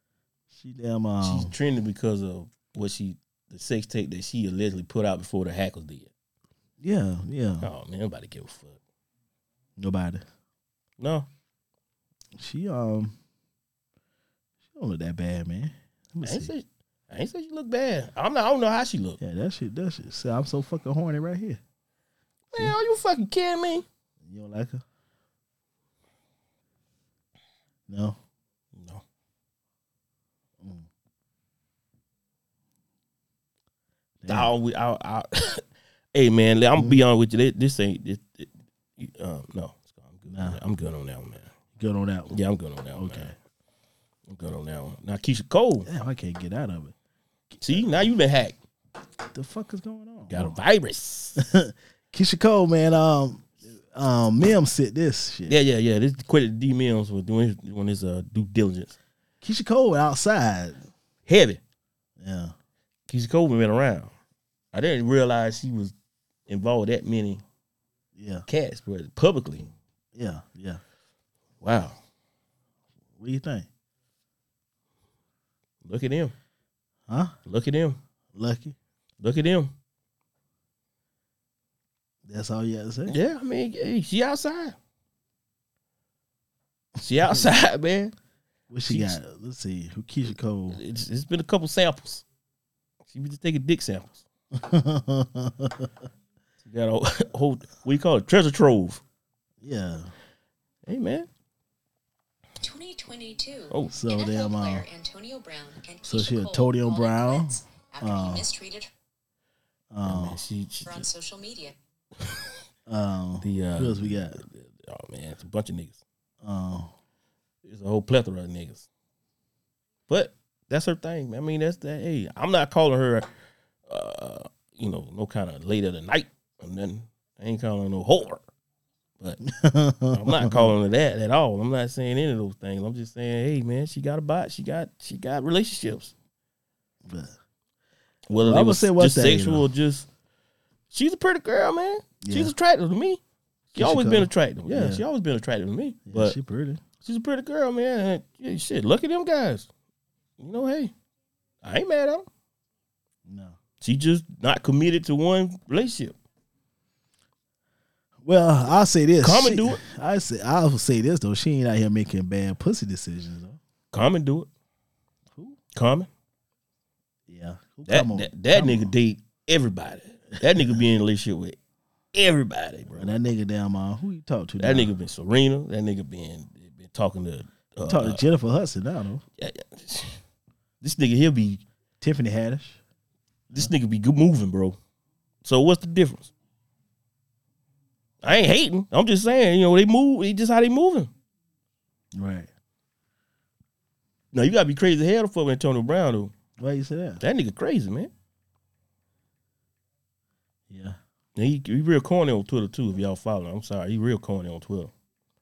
She damn. Um, She's trending because of what she, the sex tape that she allegedly put out before the hackers did. yeah, yeah. Oh man, nobody give a fuck. Nobody. No, She um. She don't look that bad, man. Let me see. I ain't said you look bad. I'm not. I don't know how she look. Yeah, that shit. That shit. So I'm so fucking horny right here. Man, are you fucking kidding me? You don't like her? No. No. Mm. Damn. I always, I, I, hey man, I'm mm. be honest with you. This ain't this. It, um, uh, no, I'm good. Nah. I'm good on that one, man. Good on that one. Yeah, I'm good on that one. Okay. Man. I'm good on that one. Now Keyshia Cole. Damn, I can't get out of it. See, now you've been hacked. What the fuck is going on? Got a virus. Keyshia Cole, man. Um, um, Mim said this shit. yeah, yeah, yeah. This credit D Mills for doing his, doing his uh, due diligence. Keyshia Cole outside. Heavy. Yeah. Keyshia Cole been around. I didn't realize she was involved that many Yeah. cats, but publicly. Yeah. Yeah. Wow. What do you think? Look at him. Huh? Look at him. Lucky. Look at him. That's all you have to say. Yeah, I mean, hey, she outside. She outside, man. What she got? Let's see. Who Keyshia Cole? It's, it's been a couple samples. She be just taking dick samples. She got a whole, what do you call it? Treasure trove. yeah. Hey, man. 2022. Oh. So NFL damn, uh, player Antonio Brown and so Keisha she Cole Antonio called it Brown, after uh, he mistreated Yeah, Um, man, she, she her on social media. um, the uh, who else we got? Oh man, it's a bunch of niggas. Um, It's a whole plethora of niggas. But that's her thing. man. I mean, that's that. Hey, I'm not calling her, uh, you know, no kind of late of the night or nothing. I ain't calling her no whore. But I'm not calling her that at all. I'm not saying any of those things. I'm just saying, hey man, she got a bot. She got she got relationships. but Whether Well, they I'ma was say just thing, you sexual know. just, she's a pretty girl, man. Yeah. She's attractive to me. She always been attractive. Yeah, Yeah. she always been attractive to me. yeah, but she pretty. she's a pretty girl, man. Yeah, shit. Look at them guys. You know, hey, I ain't mad at them. No. She just not committed to one relationship. Well, I'll say this. Come and She- do it. I say I'll say this though. She ain't out here making bad pussy decisions though. Common do it. Who? Common. Yeah. Who That come on? that, that nigga on. date everybody. That nigga be in a relationship with everybody, bro. And that nigga down my who you talk to? That now? nigga been Serena. That nigga been been talking to. Uh, talk to Jennifer Hudson now though. yeah, yeah. This nigga he'll be Tiffany Haddish. this nigga be good moving, bro. So what's the difference? I ain't hating. I'm just saying, you know, they move. It's just how they moving. Right. Now you gotta be crazy hell to with Antonio Brown though. Why you say that? That nigga crazy, man. Yeah. And he, he real corny on Twitter too. If y'all follow. I'm sorry, he real corny on Twitter.